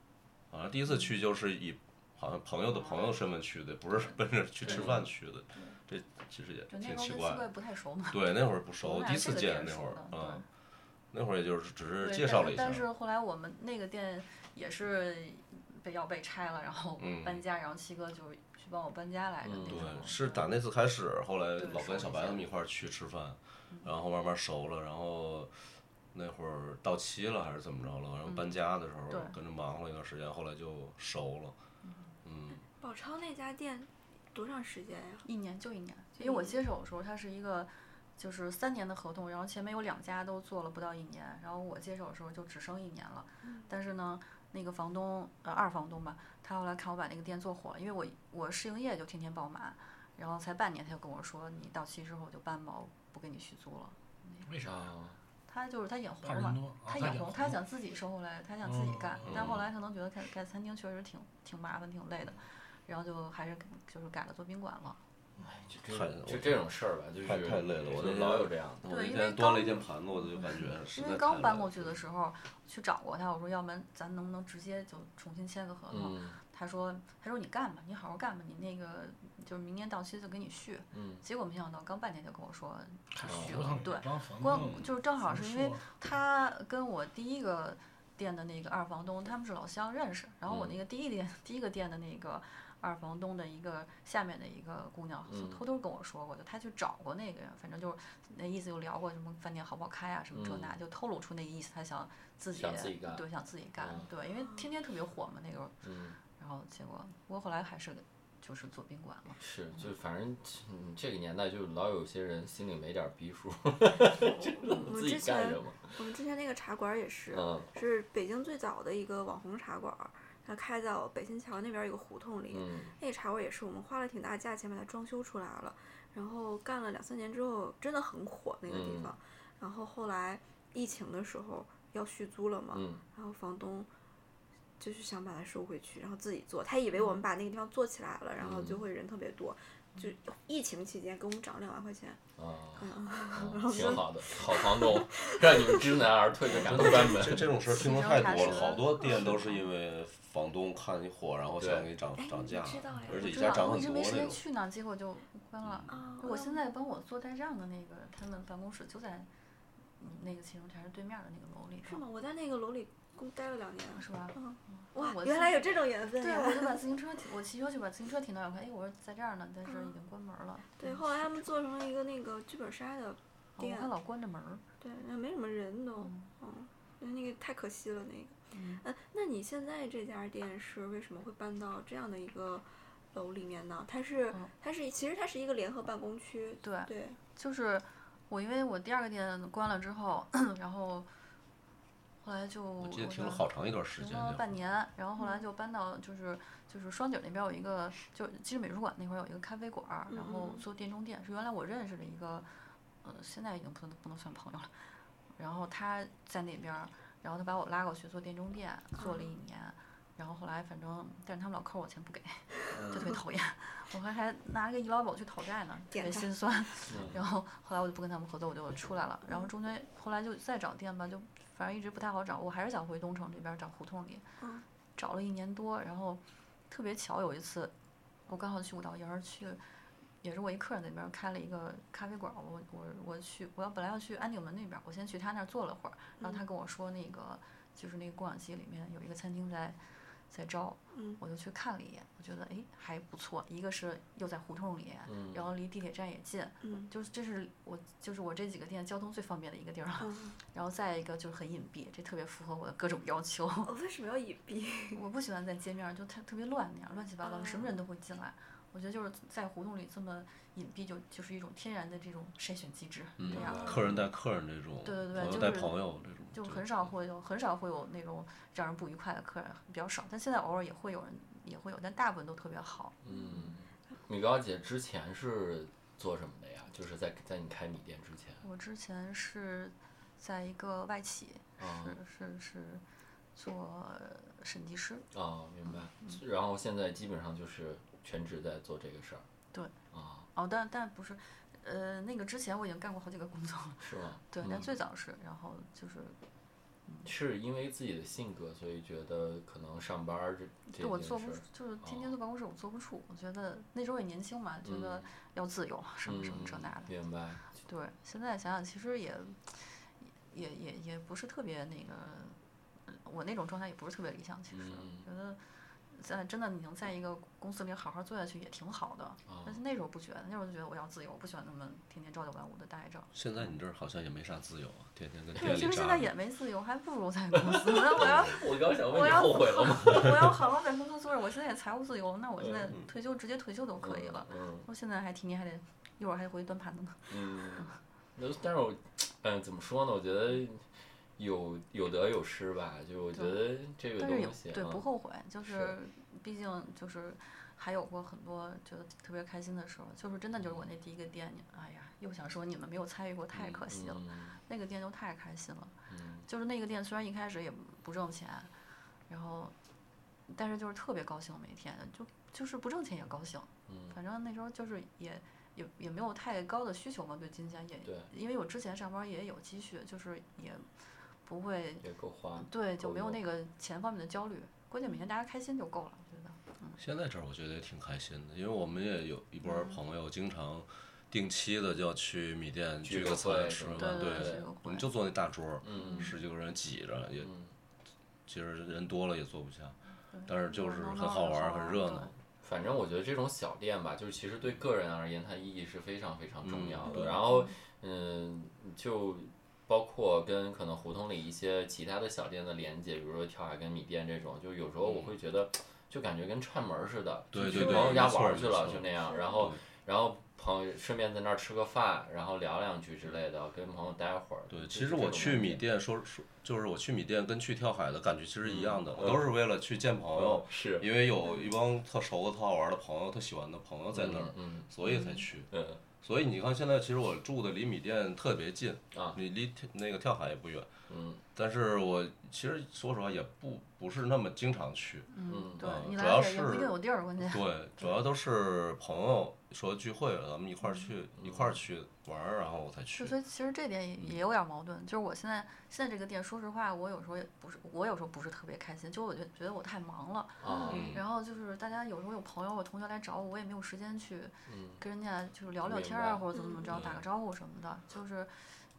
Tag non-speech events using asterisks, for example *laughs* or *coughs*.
好像第一次去就是以好像朋友的朋友身份去的，不是奔着去吃饭去的，这其实也嗯就那挺时候奇跟怪七的哥。不太熟嘛，对，那会儿不我熟，们第一俩这次个见店那熟会儿的，对嗯，那会儿也就是只是对介但绍是了一下但，是后来我们那个店也是被要被拆了，然后嗯搬家，然后七哥就去帮我搬家来着。嗯那对时候，是打那次开始，后来对老熟跟小一嗯白些他们一块儿去吃饭，然后慢慢熟了，然后那会儿到期了还是怎么着了，然后搬家的时候嗯对跟着忙活了一段时间，后来就熟了，嗯，宝超那家店多长时间呀？一年就一年，就因为我一年接手的时候，它是一个就是三年的合同，然后前面有两家都做了不到一年，然后我接手的时候就只剩一年了。但是呢，那个房东呃二房东吧，他后来看我把那个店做火了，因为我我试营业就天天爆满，然后才半年他就跟我说，你到期之后我就搬吧，我不给你续租了。为啥？啊，他就是他眼怕红嘛人，多，哦啊他眼红，嗯他想自己收回来，他想自己干，嗯但后来可能觉得改改餐厅确实挺挺麻烦、挺累的，然后就还是给就是改了做宾馆了。就太这就这种事儿吧，就是太太累了我就那老天有这样的。我对那因为天端了刚一件盘子，我就感觉实因在太为刚搬累过了去的时候去找过他，我说要不然咱能不能直接就重新签个合同？嗯他说他说你干吧，你好好干吧，你那个就是明年到期就给你续。嗯，结果没想到刚半年就跟我说太虚虚了了，对帮房光嗯东就是正好是因为说嗯他跟我第一个店的那个二房东他们是老乡认识，然后我嗯那个第一店、第一个店的那个二房东的一个下面的一个姑娘嗯偷偷跟我说过，就他去找过那个人，反正就是那意思就聊过什么饭店好不好开啊，什么这嗯那，就透露出那意思，他想自己想自己干对想自己干嗯对，因为天天特别火嘛那个，嗯然后结果不过后来还是就是做宾馆了。是，就反正嗯这个年代就老有些人心里没点儿逼数，我们自己之干前什么？我们之前那个茶馆也是，嗯是北京最早的一个网红茶馆，它开到北新桥那边儿一个胡同里。嗯那个茶馆也是我们花了挺大价钱把它装修出来了，然后干了两三年之后，真的很火那个地嗯方。然后后来疫情的时候要续租了嘛，嗯然后房东就是想把它收回去，然后自己做。他以嗯为我们把那个地方做起来了，然后就嗯会人特别多。就疫情期间给我们涨两万块钱，啊，嗯，嗯挺好的，好房东，让你们知难而退就赶紧关这门。这种事儿听得太多了，好 *laughs* 多店都是是因为房东看你火，然后对想给你涨哎涨你价知道呀，而且我一知下道，涨我很一直多没时那间种。去呢，结果就关了。啊我现在帮我做代账的那个，他们办公室就在嗯那个秦荣茶室对面的那个楼里是头，吗？我在那个楼里共待了两年，啊是吧？嗯，我哇，自原来己有这种缘分对，呀！ *laughs* 我就把自行车停，我骑车就把自行车停那儿，我看，哎，我说在这儿呢，但是已经关门了。对，嗯后来他们做成了一个那个剧本杀的哦我店看，老关着门儿。对，那没什么人都，嗯嗯，那个太可惜了那个。嗯，嗯，那你现在这家店是为什么会搬到这样的一个楼里面呢？它是、嗯它是其实它是一个联合办公区，对，哦对，就是我因为我第二个店关了之后， *coughs* 然后后来就我我记得停就了好长一段时停间，了那会儿半年，然后后来就搬到就是就是双井那边有一个，就其实美术馆那块儿有一个咖啡馆儿，然后嗯嗯做店中店，是原来我认识的一个，呃，现在已经不能不能算朋友了。然后他在那边儿，然后他把我拉过去做店中店，做了啊一年。然后后来反正，但是他们老扣我钱不给，嗯就特别讨厌。我还还拿个医疗保去讨债呢，特点别他心酸。嗯 *laughs* 然后后来我就不跟他们合作，我就出来了。然后中间后来就再找店吧，就反正一直不太好找，我还是想回东城这边儿找胡同里。嗯找了一年多，然后特别巧有一次，我刚好去五道营儿去，也是我一客人那边儿开了一个咖啡馆儿，我我我去，我要本来要去安定门那边儿，我先去他那儿坐了会儿，嗯然后他跟我说那个就是那个共享机里面有一个餐厅在在招，嗯我就去看了一眼，我觉得哎还不错，一个是又在胡同里，嗯然后离地铁站也近，嗯就是这是我就是我这几个店交通最方便的一个地儿了，嗯，然后再一个就是很隐蔽，这特别符合我的各种要求。 *laughs* 我哦为什么要隐蔽？我不喜欢在街面儿，就特特别乱那样，乱七八糟，什么人都会进来。我觉得就是在胡同里这么隐蔽就，就是一种天然的这种筛选机制，嗯这样嗯客人带客人这种，对对朋对友就带是朋友这种，就很少会有很少会有那种让人不愉快的客人，比较少。但现在偶尔也会有人，也会有，但大部分都特别好。嗯，米高姐之前是做什么的呀？就是在在你开米店之前，我之前是在一个外企，啊是是是做审计师，啊，明白。然后现在基本上就是全职在做这个事儿。对。啊，哦，但但不是，呃，那个之前我已经干过好几个工作了，是吗？嗯对，但最早是，然后就是是因为自己的性格，所以觉得可能上班儿这这对我件坐事不儿住，就是天天哦坐办公室，我坐不住。我觉得那时候也年轻嘛，觉得嗯要自由，什么什么这嗯那的。明白。对，现在想想其实也也也也不是特别那个，呃我那种状态也不是特别理想。其实嗯觉得在真的你能在一个公司里好好做下去也挺好的。啊但是那时候不觉得，那时候就觉得我要自由，我不喜欢那么天天朝九晚五的待着。现在你这儿好像也没啥自由啊，天天跟对，店里其实现扎在着也没自由，还不如在公司。我要我要我刚想问我你要后悔了吗？ *laughs* 我要好好在公司坐着，我现在也财务自由，那我现在退休直接退休都可以了。嗯我现在还天天还得，一会儿还得回去端盘子呢。嗯，那但是我，嗯，怎么说呢？我觉得有有得有失吧。就我觉得这个但是也东西啊，对不后悔，就是是毕竟就是还有过很多觉得特别开心的时候，就是真的就是我那第一个店，你哎呀，又想说你们没有参与过，太可惜了。嗯那个店就太开心了，嗯就是那个店虽然一开始也不挣钱，然后但是就是特别高兴，每天就就是不挣钱也高兴。嗯反正那时候就是也也也没有太高的需求嘛，对金钱也嗯对，因为我之前上班也有积蓄，就是也不会也够花。对就够没有用那个钱方面的焦虑，关键每天大家开心就够了，我觉得。现在这儿我觉得也挺开心的，因为我们也有一波儿朋友经常定期的就要去米店聚聚个个会餐吃什么个的饭，对对是有我会们就坐那大桌儿，嗯十几个人挤着，也嗯，其实人多了也坐不下，对但是就热是很闹闹好的玩儿，好很玩热儿闹。反正我觉得这种小店吧，就是其实对个人而言，它意义是非常非常重要嗯的。对然后，嗯，就包括跟可能胡同里一些其他的小店的连接，比如说跳海跟米店这种，就有时候我会觉得。就感觉跟串门儿似的，嗯就对对去对朋友家没错玩儿没去了，错就那样。是然后然后朋友顺便在那儿吃个饭，然后聊两句之类的，跟朋友待会儿。对，就其是实这我种去感米觉，店说说，就是我去米店跟去跳海的感觉其实一样的，嗯都是为了去见朋友嗯，是因为有一帮特熟的、特好玩的朋友、特喜欢的朋友在那儿，嗯所以才去。嗯所以你看，现在其实我住的离米店特别近啊你离跳那个跳海也不远。嗯但是我其实说实话也不不是那么经常 *laughs* 去，嗯，对嗯你主来要也也不一定是有地儿，关键。对，主要都是朋友说聚会了，咱们一块儿去一块儿去玩儿，然后我才去嗯是，。所以其实这点也也有点矛盾。就是我现在现在这个店，说实话，我有时候也不是，我有时候不是特别开心，就我觉觉得我太忙了。嗯啊嗯然后就是大家有时候有朋友、有同学来找我，我也没有时间去嗯跟人家就是聊聊明天儿啊，白嗯或者怎么怎么着，打个招呼什么的，就是。